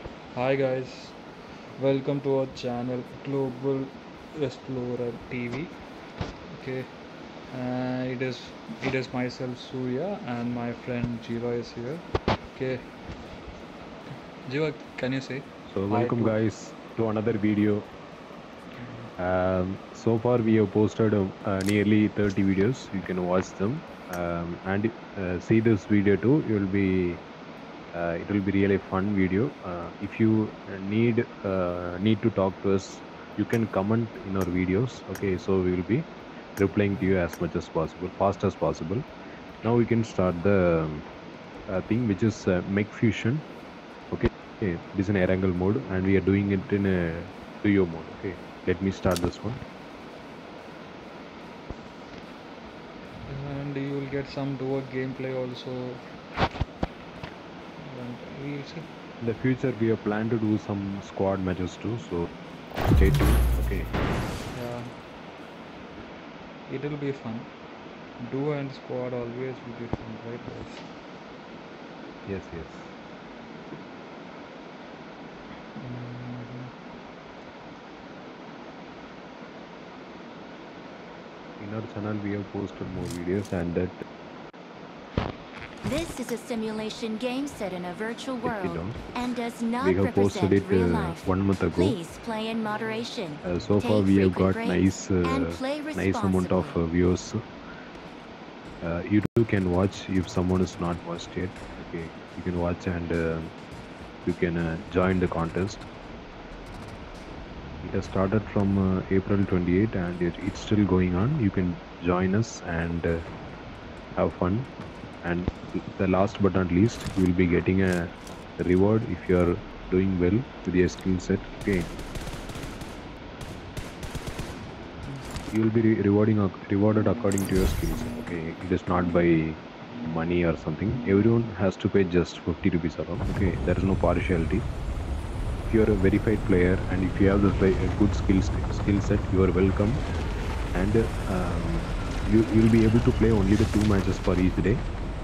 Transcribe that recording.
Hi guys, welcome to our channel Global Explorer TV. Okay, uh, it is it is myself Surya and my friend Jiva is here. Okay, Jiva, can you say? So welcome guys to another video. Um, so far we have posted uh, uh, nearly 30 videos. You can watch them um, and uh, see this video too. You will be uh, it will be really fun video. Uh, if you need uh, need to talk to us, you can comment in our videos. Okay, so we will be replying to you as much as possible, fast as possible. Now we can start the um, uh, thing which is uh, Mecha Fusion. Okay, it is in Erangel mode and we are doing it in a Duo mode. Okay, let me start this one. And you will get some duo gameplay also. And we'll see. In the future, we have planned to do some squad matches too. So stay tuned. Okay, Yeah, it will be fun. Duo and squad always will be fun, right? guys? yes, yes. Mhm. In our channel, we have posted more videos and that This is a simulation game set in a virtual world and does not we have posted represent it real uh, life. one month ago. Please play in moderation. Uh, so far, we have got nice, uh, nice amount of uh, views. Uh, you too can watch if someone is not watched yet. Okay, you can watch and uh, you can uh, join the contest. It has started from uh, April 28 and it, it's still going on. You can join us and uh, have fun. And the last but not least, you will be getting a reward if you are doing well with your skill set. Okay. You will be re- rewarding rewarded according to your skills. Okay. It is not by money or something. Everyone has to pay just 50 rupees alone. Okay. There is no partiality if you are a verified player and if you have the a good skill skill set you are welcome and um, you will be able to play only the two matches for each day